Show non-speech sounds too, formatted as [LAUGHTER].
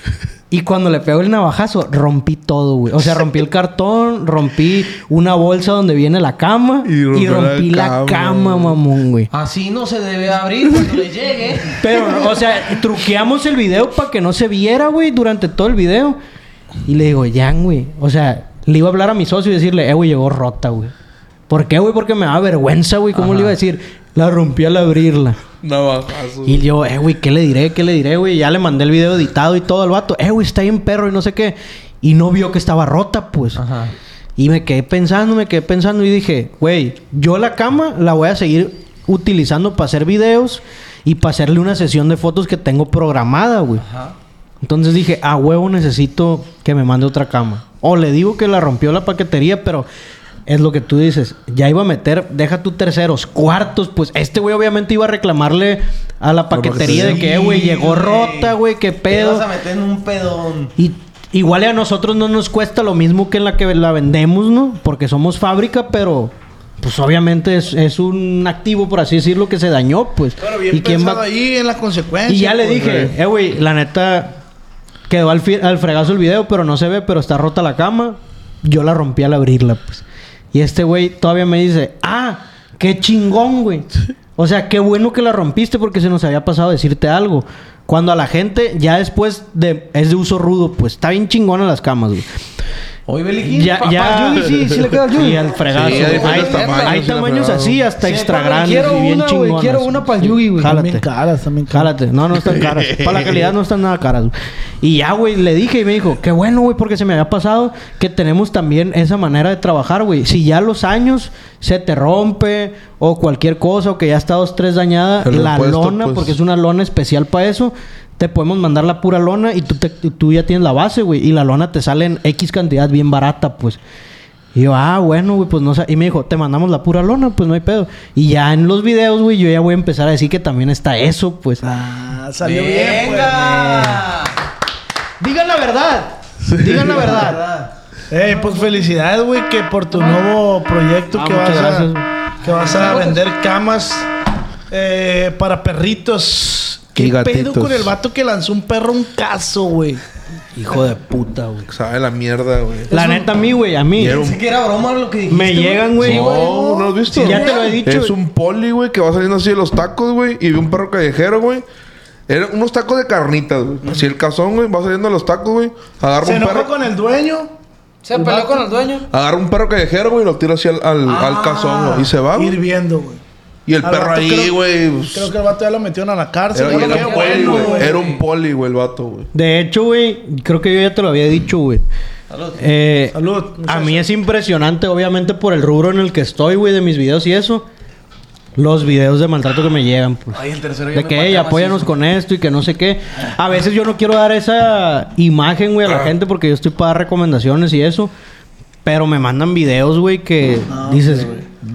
Y cuando le pego el navajazo, rompí todo, güey. O sea, rompí el cartón, rompí una bolsa donde viene la cama Y y, rompí rompí la la cama, cama, mamón, güey. Así no se debe abrir cuando le llegue. [LAUGHS] Pero, o sea, truqueamos el video para que no se viera, güey, durante todo el video. Y le digo, Jan, güey. O sea, le iba a hablar a mi socio y decirle, eh, güey, llegó rota, güey. ¿Por qué, güey? Porque me da vergüenza, güey. ¿Cómo le iba a decir? La rompí al abrirla. Navajazo. Y yo, eh, güey, ¿qué le diré? ¿Qué le diré, güey? Ya le mandé el video editado y todo al vato. Eh, güey, está bien perro y no sé qué. Y no vio que estaba rota, pues. Ajá. Y me quedé pensando, me quedé pensando y dije, güey, yo la cama la voy a seguir utilizando para hacer videos y para hacerle una sesión de fotos que tengo programada, güey. Entonces dije, a huevo necesito que me mande otra cama. O le digo que la rompió la paquetería, pero es lo que tú dices. Ya iba a meter, deja tú terceros, cuartos. Pues este güey obviamente iba a reclamarle a la paquetería de que, eh, güey, llegó rota, güey, qué Te pedo. vas a meter en un pedón. Y igual a nosotros no nos cuesta lo mismo que en la que la vendemos, ¿no? Porque somos fábrica, pero pues obviamente es, es un activo, por así decirlo, que se dañó, pues. Pero bien ¿Y quién pensado va- ahí en las consecuencias. Y ya le pues, dije, güey. eh, güey, la neta quedó al, fi- al fregazo el video, pero no se ve, pero está rota la cama. Yo la rompí al abrirla, pues. Y este güey todavía me dice, ah, qué chingón, [LAUGHS] güey. O sea, qué bueno que la rompiste porque se nos había pasado decirte algo. Cuando a la gente ya después de... Es de uso rudo, pues. Está bien chingona las camas, güey. Hoy Beliquín. Ya, pa- pa- ya... Yugi, sí, sí le queda al Yugi. Sí, al fregazo. Sí, hay güey. hay diferentes tamaños, hay sí, la tamaños fregada. así hasta Sí, extra pero grandes quiero y bien una, güey, chingonas. quiero una pa'l Yugi, güey. Jálate. También caras, también caras. Jálate. No, no están [LAUGHS] caras. Para la calidad no están nada caras. güey. Y ya, güey, le dije y me dijo, qué bueno, güey, porque se me había pasado que tenemos también esa manera de trabajar, güey. Si ya los años se te rompe o cualquier cosa o que ya está dos, tres dañada, El la repuesto, lona, pues. porque es una lona especial para eso. Te podemos mandar la pura lona y tú, te- y tú ya tienes la base, güey. Y la lona te sale en X cantidad bien barata, pues. Y yo, ah, bueno, güey, pues no sé. Y me dijo, te mandamos la pura lona, pues no hay pedo. Y ya en los videos, güey, yo ya voy a empezar a decir que también está eso, pues. Ah, salió bien, pues. Venga. Digan la verdad. Digan la verdad. Ey, pues felicidades, güey, que por tu nuevo proyecto Ah, que, vas muchas gracias, a, que vas a vender camas eh, para perritos. ¿Qué Y gatitos. pedo con el vato que lanzó un perro un caso, güey? Hijo de puta, güey. Sabe la mierda, güey. La neta, a mí, güey, a mí. Quiero un- Pensé que era broma lo que dijiste. Me llegan, güey. No, no lo has visto. Eh, Ya te lo he dicho. Es un poli, güey, que va saliendo así de los tacos, güey. Y vi un perro callejero, güey. Eran unos tacos de carnitas, güey. Así el cazón, güey, va saliendo de los tacos, güey. Agarra Se un enojó perro. con el dueño. Se peleó con el dueño. Ah. Agarra un perro callejero, güey, y lo tira así al, al, al cazón, güey. Y se va, güey. Hirviendo, güey. Y el Al perro vato ahí, creo- güey. Creo que el vato ya lo metieron a la cárcel. Era, güey. era Qué un poli, bueno, güey. güey. Era un poli, güey, el vato, güey. De hecho, güey, creo que yo ya te lo había dicho, güey. Eh, Salud, A muchacho. mí es impresionante, obviamente, por el rubro en el que estoy, güey, de mis videos y eso. Los videos de maltrato que me llegan, pues. Ay, el tercero ya De me que, mata hey, macizo". apóyanos con esto y que no sé qué. A veces yo no quiero dar esa imagen, güey, a la gente porque yo estoy para dar recomendaciones y eso. Pero me mandan videos, güey, que dices,